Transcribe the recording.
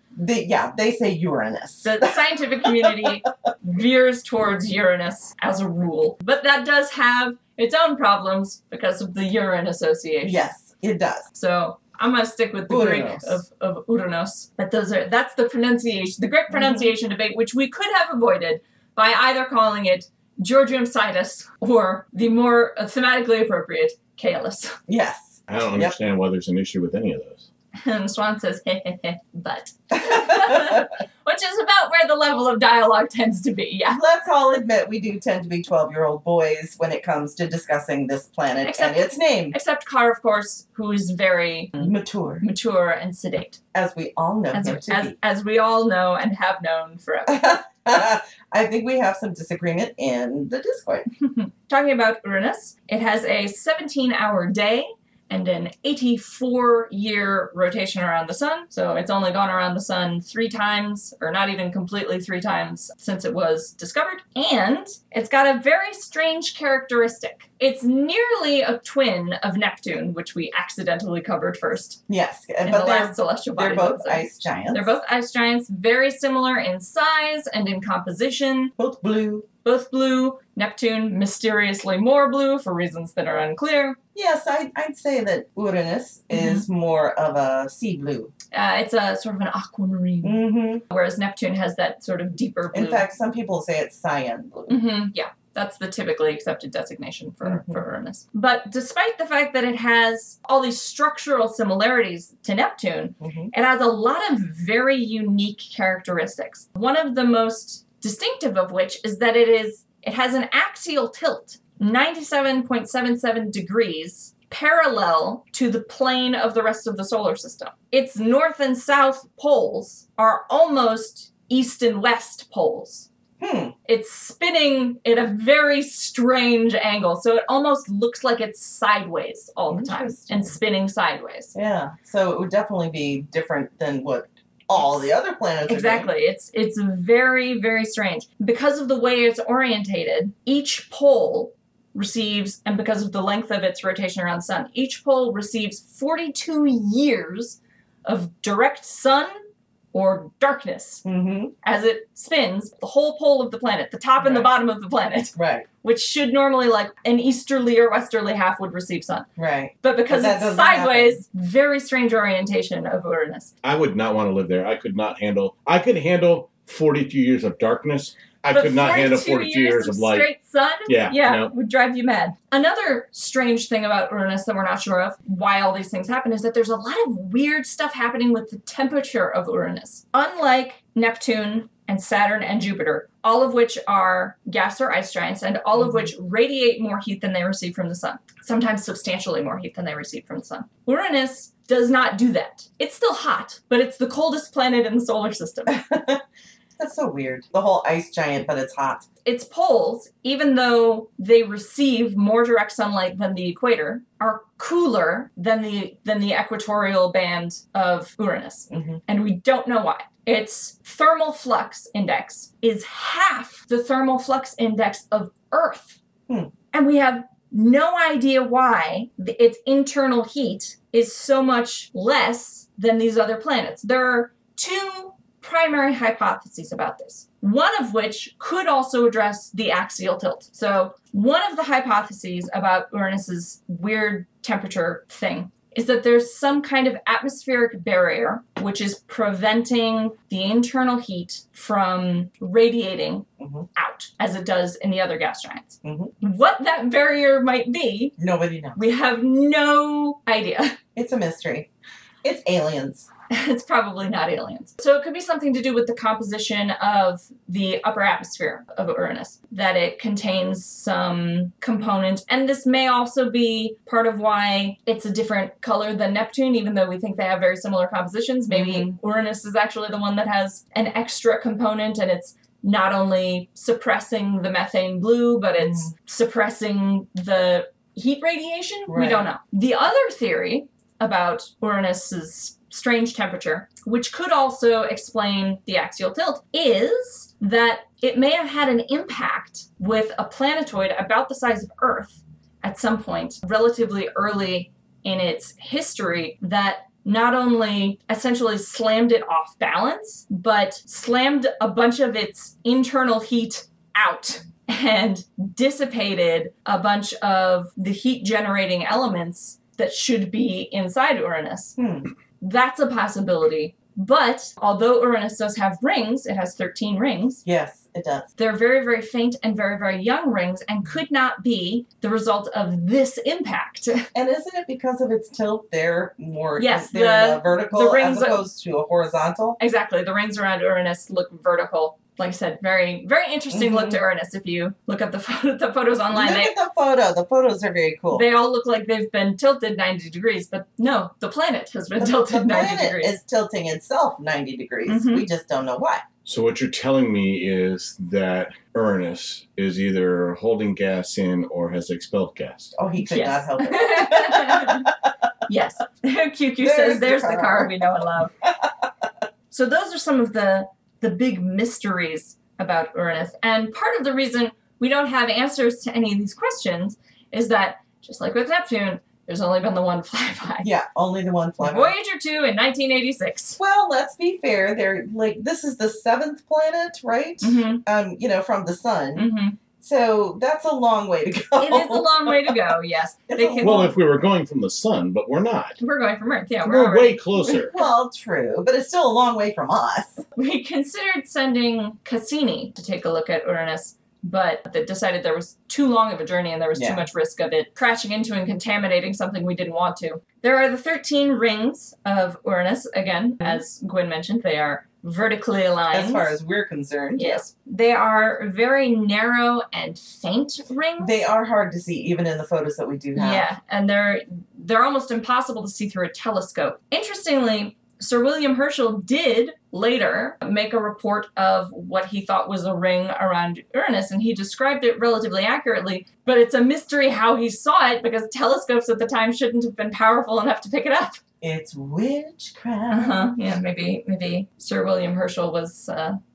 They, yeah, they say Uranus. So the scientific community veers towards Uranus as a rule, but that does have its own problems because of the urine association. yes, it does. So I'm gonna stick with the Uranus. Greek of, of Uranus. But those are that's the pronunciation, the Greek pronunciation debate, which we could have avoided by either calling it Georgium Sidus or the more uh, thematically appropriate Caelus. Yes. I don't Yep. understand why there's an issue with any of those. And Swan says, hey, hey, hey, but. Which is about where the level of dialogue tends to be, yeah. Let's all admit we do tend to be 12 year old boys when it comes to discussing this planet Except- and its name. Except Carr, of course, who is very Mature, mature and sedate, as we all know as, him to as, as we all know and have known forever. be. I think we have some disagreement in the Discord. Talking about Uranus, it has a 17 hour day and an 84 year rotation around the sun. So it's only gone around the sun three times, or not even completely three times, since it was discovered. And it's got a very strange characteristic. It's nearly a twin of Neptune, which we accidentally covered first Yes, uh, in but the they're, last celestial body. they're both episode. ice giants. They're both ice giants, very similar in size and in composition both blue. both blue. Neptune mysteriously more blue for reasons that are unclear. Yes, I, I'd say that Uranus Mm-hmm. is more of a sea blue. Uh, it's a sort of an aquamarine, Mm-hmm. whereas Neptune has that sort of deeper blue. In fact, some people say it's cyan blue. hmm yeah, that's the typically accepted designation for, Mhm. for Uranus. But despite the fact that it has all these structural similarities to Neptune, Mhm. It has a lot of very unique characteristics. One of the most distinctive of which is that it is it has an axial tilt, 97.77 degrees parallel to the plane of the rest of the solar system. Its north and south poles are almost east and west poles. Hmm. It's spinning at a very strange angle, so it almost looks like it's sideways all the time Interesting. and spinning sideways. Yeah, so it would definitely be different than what all the other planets Exactly. It's it's very very strange because of the way it's orientated. Each pole receives, and because of the length of its rotation around the sun, each pole receives 42 years of direct sun or darkness are doing. as it spins the whole pole of the planet, the top and the Right. bottom of the planet, hmm Right, which should normally like an easterly or westerly half would receive sun, right. but because that it's doesn't sideways, very strange orientation of Uranus. I would not want to live there. I could not handle. I could handle 42 years of darkness. I But could not handle 42 years, of light. Straight sun? Yeah, Yeah, no. would drive you mad. Another strange thing about Uranus that we're not sure of why all these things happen is that there's a lot of weird stuff happening with the temperature of Uranus. Unlike Neptune and Saturn and Jupiter, all of which are gas or ice giants, and all Mm-hmm. of which radiate more heat than they receive from the sun, sometimes substantially more heat than they receive from the sun. Uranus does not do that. It's still hot, but it's the coldest planet in the solar system. That's so weird. The whole ice giant, but it's hot. its poles, even though they receive more direct sunlight than the equator, are cooler than the than the equatorial band of Uranus. Mhm. And we don't know why. Its thermal flux index is half the thermal flux index of Earth. Hmm. And we have no idea why th- its internal heat is so much less than these other planets. There are two primary hypotheses about this, one of which could also address the axial tilt. So, one of the hypotheses about Uranus's weird temperature thing is that there's some kind of atmospheric barrier which is preventing the internal heat from radiating Mhm. out as it does in the other gas giants. Mhm. What that barrier might be, Nobody knows. we have no idea. It's a mystery. It's aliens. it's probably not aliens. So it could be something to do with the composition of the upper atmosphere of Uranus, that it contains some component. And this may also be part of why it's a different color than Neptune, even though we think they have very similar compositions. Maybe Mhm. Uranus is actually the one that has an extra component and it's not only suppressing the methane blue, but it's suppressing the heat radiation. We Right. don't know. The other theory about Uranus's strange temperature, which could also explain the axial tilt, is that it may have had an impact with a planetoid about the size of Earth at some point, relatively early in its history, that not only essentially slammed it off balance, but slammed a bunch of its internal heat out and dissipated a bunch of the heat generating elements that should be inside Uranus. Hmm. That's a possibility. But although Uranus does have rings, it has 13 rings, Yes, it does. they're very, very faint and very, very young rings and could not be the result of this impact. And isn't it because of its tilt? They're more Yes, they're the- in a vertical the rings as are- opposed to a horizontal. exactly. The rings around Uranus look vertical. Like I said, very, very interesting look to Uranus if you look up the, pho- the photos online. Look They, at the photo. The photos are very cool. they all look like they've been tilted 90 degrees, but no, the planet has the, been tilted the 90 planet degrees. is tilting itself 90 degrees. Mhm. We just don't know why. So what you're telling me is that Uranus is either holding gas in or has expelled gas. Oh, he could Yes. not help it. yes. QQ There's says the there's the car." car we know and love. so those are some of the the big mysteries about Uranus. And part of the reason we don't have answers to any of these questions is that just like with Neptune, there's only been the one flyby. Yeah, only the one flyby. Voyager 2 in 1986. Well, let's be fair. They're like this is the seventh planet, right? Mhm, Um, you know, from the sun. mhm. So that's a long way to go. It is a long way to go, yes. It's They a can, Well, if we were going from the sun, but we're not. we're going from Earth. Yeah, we're, We're already- way closer. Well, true, but it's still a long way from us. We considered sending Cassini to take a look at Uranus, but they decided there was too long of a journey and there was Yeah. too much risk of it crashing into and contaminating something we didn't want to. There are the 13 rings of Uranus. Again, as Gwen mentioned, they are vertically aligned. Mm-hmm. As far as we're concerned, Yes. They are very narrow and faint rings. they are hard to see even in the photos that we do have. Yeah, and they're they're almost impossible to see through a telescope. Interestingly, Sir William Herschel did later make a report of what he thought was a ring around Uranus, and he described it relatively accurately. But it's a mystery how he saw it because telescopes at the time shouldn't have been powerful enough to pick it up. It's witchcraft. Uh-huh. Yeah, maybe maybe Sir William Herschel was uh,